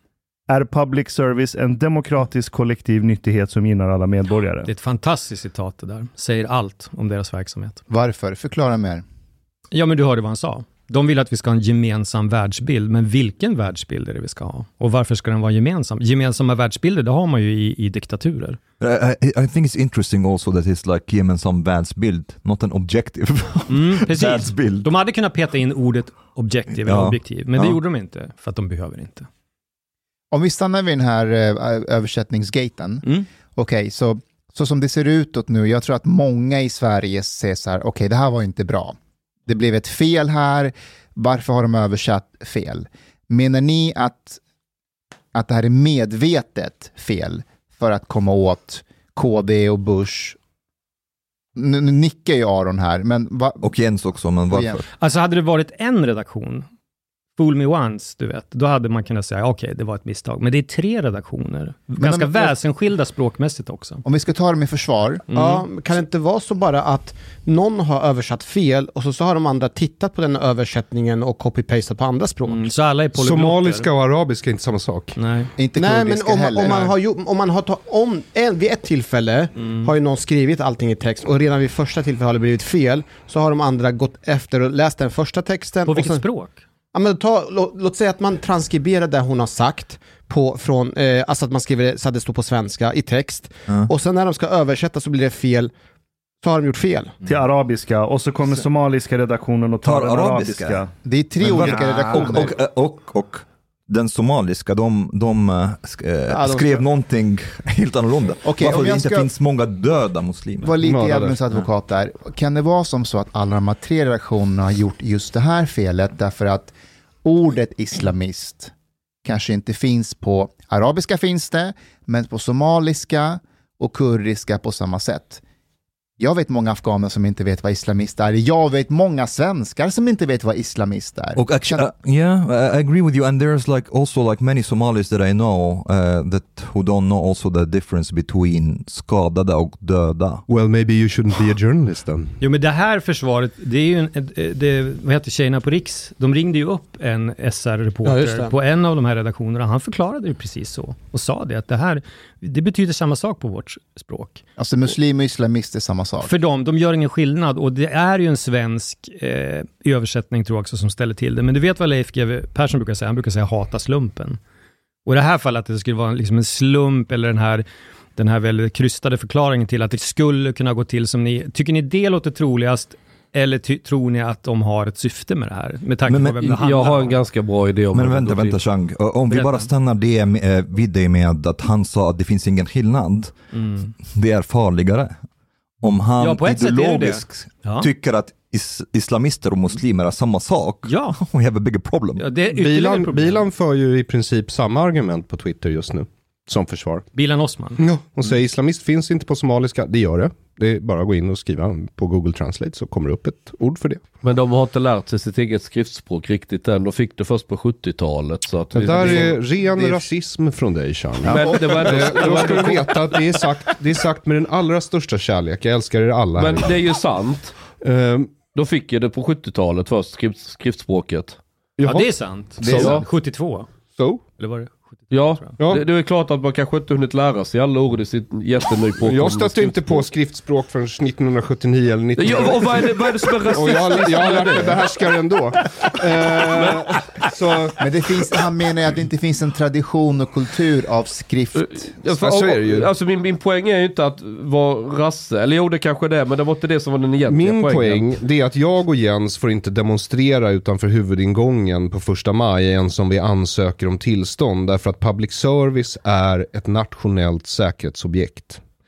är public service en demokratisk kollektiv nyttighet som gynnar alla medborgare. Det är ett fantastiskt citat det där. Säger allt om deras verksamhet. Varför? Förklara mer. Ja, men du hörde vad han sa. De vill att vi ska ha en gemensam världsbild, men vilken världsbild är det vi ska ha? Och varför ska den vara gemensam? Gemensamma världsbilder, det har man ju i, i diktaturer. I, I think it's interesting also that it's like gemensam världsbild, not an objective Mm, precis. världsbild. De hade kunnat peta in ordet objektiv eller Ja. objektiv, men det Ja. gjorde de inte, för att de behöver inte. Om vi stannar vid den här eh, översättningsgaten. Mm. Okej, så, så som det ser ut nu, jag tror att många i Sverige säger så här, okej det här var inte bra. Det blev ett fel här, varför har de översatt fel? Menar ni att, att det här är medvetet fel för att komma åt KD och Bush? Nu, nu nickar ju Aron här, men va, Och Jens också, men varför? Jens. Alltså hade det varit en redaktion, Fool me once, du vet, då hade man kunnat säga okej, det var ett misstag. Men det är tre redaktioner, ganska de- väsensskilda språkmässigt också. om vi ska ta dem i försvar, Mm. Ja, kan det inte vara så bara att någon har översatt fel och så, så har de andra tittat på den översättningen och copy-pastat på andra språk? Mm, så alla är polyglotter. Somaliska och arabiska är inte samma sak. Nej. inte Nej, men om, man- heller. om man har, gjort- om man har ta, om, en, vid ett tillfälle Mm. har ju någon skrivit allting i text och redan vid första tillfället har det blivit fel, så har de andra gått efter och läst den första texten. På och vilket sen, språk? Ja, men ta, lå, låt säga att man transkriberar det hon har sagt, på, från, eh, alltså att man skriver det så att det står på svenska i text. Ja. Och sen när de ska översätta så blir det fel, så har de gjort fel. till arabiska och så kommer somaliska redaktionen och tar, Tar arabiska? arabiska. Det är tre Men olika redaktioner. Och, och, och, och den somaliska, de, de, sk, eh, Ja, de skrev ska- någonting helt annorlunda. Okej, Varför det inte ska- finns många döda muslimer. var lite djävulens advokat där. Kan det vara som så att alla de här tre redaktionerna har gjort just det här felet därför att ordet islamist kanske inte finns på arabiska finns det, men på somaliska och kurdiska på samma sätt. Jag vet många afghaner som inte vet vad islamist är. Jag vet många svenskar som inte vet vad islamist är. Och actually, uh, yeah, I agree with you. And there's like also like many Somalis that I know uh, that who don't know also the difference between skadade och döda. Well, maybe you shouldn't be a journalist then. Jo men det här försvaret, det är ju en, ett- det, vad heter tjejerna på Riks? De ringde ju upp en Ja, SR-reporter det. på en av de här redaktionerna. Han förklarade ju precis så och sa det att det här, det betyder samma sak på vårt språk. Alltså muslim och islamist är samma sak. För dem, de gör ingen skillnad och det är ju en svensk eh, översättning tror jag också som ställer till det. Men du vet vad Leif GW Persson brukar säga? Han brukar säga hata slumpen. Och i det här fallet att det skulle vara liksom en slump eller den här, den här väldigt krystade förklaringen till att det skulle kunna gå till som ni... Tycker ni det låter troligast eller ty, tror ni att de har ett syfte med det här? Med tanke Men- på vem det handlar Jag har en om. ganska bra idé om Men vänta, vänta. Chang. Om vi Berätta. bara stannar det med, vid det med att han sa att det finns ingen skillnad. Mm. Det är farligare. om han Ja, ideologiskt Ja. tycker att is islamister och muslimer är samma sak, Ja, we have a bigger problem. ja det är ytterligare Bilan, problem. Bilan för ju i princip samma argument på Twitter just nu. Som försvar. Bilan Osman. Ja. Och säger islamist finns inte på somaliska. Det gör det. Det är bara att gå in och skriva på Google Translate så kommer det upp ett ord för det. Men de har inte lärt sig sitt eget skriftspråk riktigt än. De fick det först på 70-talet. Så att Det där vi- är ren det rasism från dig Sean. Men det var ändå, det Då ska du veta att det är, sagt, det är sagt med den allra största kärlek. Jag älskar er alla. Men här. det är ju sant. Ehm, De fick ju det på 70-talet först, skrift, skriftspråket. Ja, jaha, det är sant. Det är sant. 72. så. Eller var det? 72 Ja. Ja. Det, det är klart att man kanske inte hunnit lära sig alla ord i sitt jätteny påkomna Jag stötte inte på skriftspråk. förrän 1979 eller 1980. Ja, och vad är det, vad är det som är Och rasistiskt? jag, jag har lärt mig behärska det ändå. Eh, så, Men det finns, han menar ju att det inte finns en tradition och kultur av skrift. Ja, för, Så är det ju. Alltså min, min poäng är ju inte att vara rasse, eller jo det kanske det är, men det var inte det som var den egentliga min poängen. poäng det är att jag och Jens får inte demonstrera utanför huvudingången på första maj ens om vi ansöker om tillstånd därför att public service är ett nationellt säkerhetsobjekt.